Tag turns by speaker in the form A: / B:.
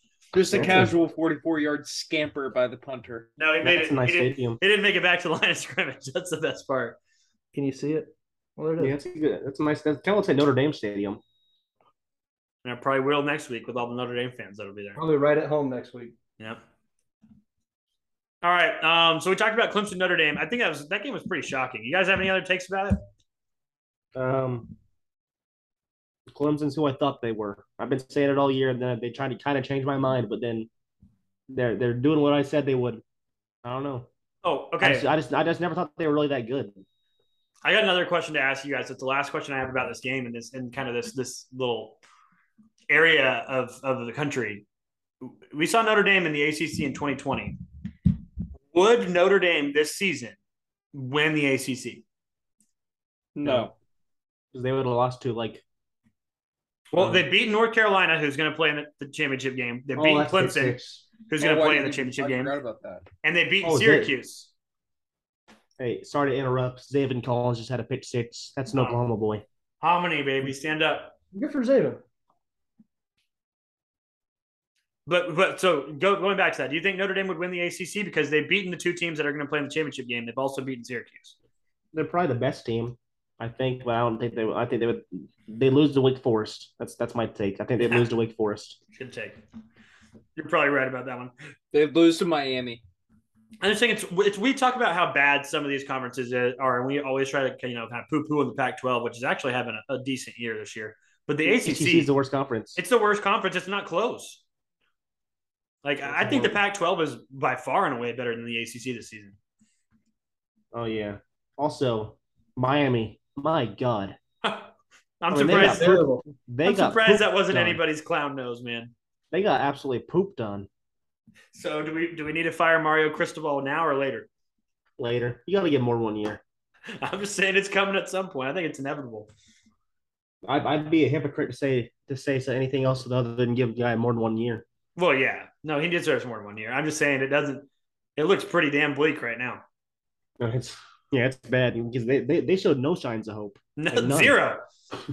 A: Just a casual forty four yard scamper by the punter.
B: No, he made That's it. Nice he, stadium. Didn't, he didn't make it back to the line of scrimmage. That's the best part.
C: Can you see it?
D: Well, there it is. Yeah, that's good. That's a nice. That's kind of looks like Notre Dame Stadium.
B: And I probably will next week with all the Notre Dame fans that'll be there.
C: Probably right at home next week.
B: Yeah. All right. Um, so we talked about Clemson Notre Dame. I think that was that game was pretty shocking. You guys have any other takes about it?
D: Um, Clemson's who I thought they were. I've been saying it all year, and then they tried to kind of change my mind, but then they're they're doing what I said they would. I don't know.
B: Oh, okay.
D: I just I just, I just never thought they were really that good.
B: I got another question to ask you guys. It's the last question I have about this game and this and kind of this this little area of of the country. We saw Notre Dame in the ACC in 2020 would Notre Dame this season win the ACC?
D: No, because they would have lost to like.
B: Well, um, they beat North Carolina, who's going to play in the championship game. They beat oh, Clemson, who's oh, going to play in the championship game. And they beat oh, Syracuse.
D: They, hey, sorry to interrupt. Zayvon Collins just had a pick six. That's an Oklahoma boy.
B: How many, baby? Stand up.
C: Good for Zayvon.
B: But but so go, going back to that, do you think Notre Dame would win the ACC because they've beaten the two teams that are going to play in the championship game? They've also beaten Syracuse.
D: They're probably the best team, I think. But I don't think they. I think they would. They lose to Wake Forest. That's that's my take. I think they lose to Wake Forest.
B: Good take. You're probably right about that one.
A: They lose to Miami.
B: I just think it's it's we talk about how bad some of these conferences are, and we always try to you know kind of poo poo in the Pac-12, which is actually having a, a decent year this year. But the, the ACC, ACC
D: is the worst conference.
B: It's the worst conference. It's not close. Like I think the Pac-12 is by far and away better than the ACC this season.
D: Oh yeah. Also, Miami. My God.
B: I'm I mean, surprised. They got, they I'm surprised that wasn't done. anybody's clown nose, man.
D: They got absolutely pooped on.
B: So do we do we need to fire Mario Cristobal now or later?
D: Later. You got to get more one year.
B: I'm just saying it's coming at some point. I think it's inevitable.
D: I'd, I'd be a hypocrite to say to say anything else other than give a guy more than one year.
B: Well, yeah. No, he deserves more than one year. I'm just saying it doesn't. It looks pretty damn bleak right now.
D: It's yeah, it's bad because they they, they showed no signs of hope.
B: No, like zero.